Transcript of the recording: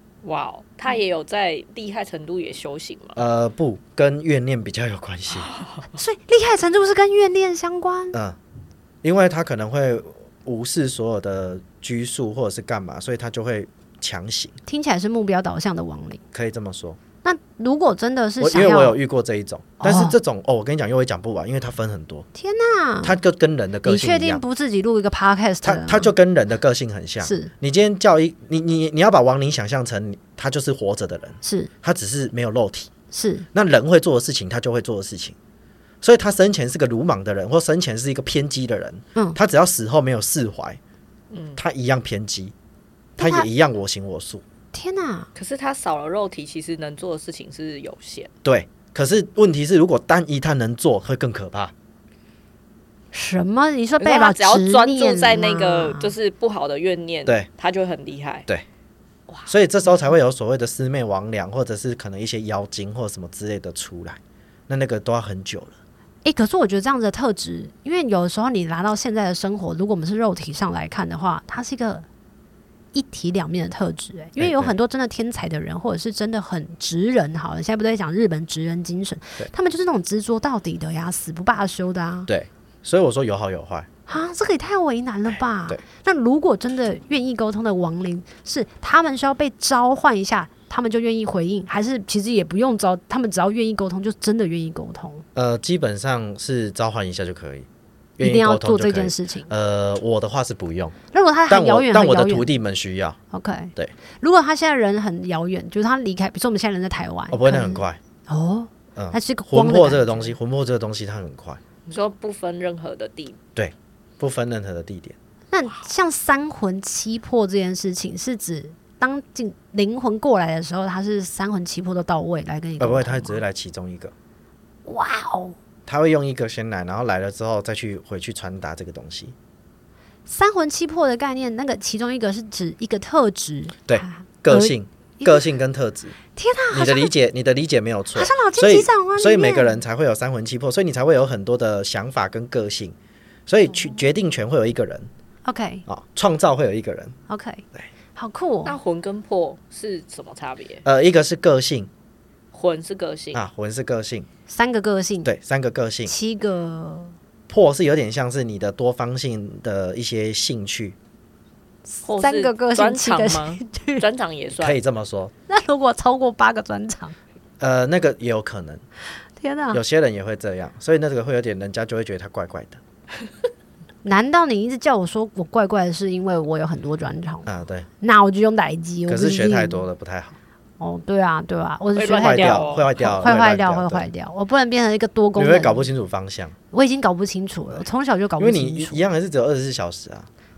哇哦，他也有在厉害程度也修行嘛？呃，不，跟怨念比较有关系，所以厉害程度是跟怨念相关。嗯，因为他可能会无视所有的拘束或者是干嘛，所以他就会强行，听起来是目标导向的亡灵。可以这么说。那如果真的是我因想为要，我有遇过这一种，但是哦这种哦，我跟你讲，又会讲不完，因为它分很多，天哪、它就跟人的个嗯你性确一定样，不自己录一个 podcast？它了它就跟人的个性很像。是你今天叫一你你你要把亡灵想象成他就是活着的人，是他只是没有肉体，是，那人会做的事情，他就会做的事情。所以他生前是个鲁莽的人，或生前是一个偏激的人，嗯他只要死后没有释怀，他一样偏激，他但他也一样我行我素。天哪、可是他少了肉体，其实能做的事情是有限。对，可是问题是，如果单一他能做，会更可怕。什么？你说你知道贝宝他只要专注在那个就是是不好的怨念，对，他就很厉害。所以这时候才会有所谓的魑魅魍魉，或者是可能一些妖精或者什么之类的出来。那那个都要很久了。哎、可是我觉得这样子的特质，因为有的时候你拿到现在的生活，如果我们是肉体上来看的话，它是一个一体两面的特质、哎，因为对有对很多真的天才的人，或者是真的很直人，好了，现在不都在讲日本直人精神对，他们就是那种执着到底的呀，死不罢休的啊。对，所以我说有好有坏。啊，这个也太为难了吧？对。那如果真的愿意沟通的亡灵，是他们需要被召唤一下，他们就愿意回应，还是其实也不用召，他们只要愿意沟通，就真的愿意沟通，呃，基本上是召唤一下就可以，一愿定意要沟通做这就可以件。事情。呃，我的话是不用，那如果他但很遥我远，但很我的遥徒远弟们需要， ，OK，对。如果他现在人很遥远，就是他离开，比如说我们现在人在台湾，啊我不会那可很能快。哦，嗯它是一个哎光魂的魄感这个觉东西，魂魄这个东西它很快，你说不分任何的地，不分任何的地点。那像三魂七魄这件事情，是指当进灵魂过来的时候，他是三魂七魄都到位来跟你沟通呃，不吗，会，它只会来其中一个，哇哦。他会用一个先来，然后来了之后再去回去传达这个东西。三魂七魄的概念，那个其中一个是指一个特质，对啊个，性、一个个性跟特质，天哪，你的理解，你的理解没有错好。像老金所以机长啊，所以里面每个人才会有三魂七魄，所以你才会有很多的想法跟个性，所以哦决决定权会有一个人 OK 啊，创、造会有一个人， OK，好酷那哦，魂跟魄是什么差别？呃，一个是个性魂是个性，啊，魂是个性，三个个性，，对，三个个性，七个魄是有点像是你的多方性的一些兴趣，或三是个个性专七个长兴吗？ 专长也可算。以这么说， 那如果超过八个专场，呃，那个也有可能，天哪，有些人也会这样，所以那个会有点，人家就会觉得他怪怪的难道你一直叫我说我怪怪的是因为我有很多专哦场？啊，对，那我就用奶机，我可不是学太硬多了不太好，哦，对啊，对啊，我是会学乱太坏掉多。哦会坏掉，会坏坏掉，会对坏掉，我不能变成一个多功你能。会搞不清楚方向，我已经搞不清楚了，我从小就搞因不为你清一楚一。样还是只有二十四小时啊，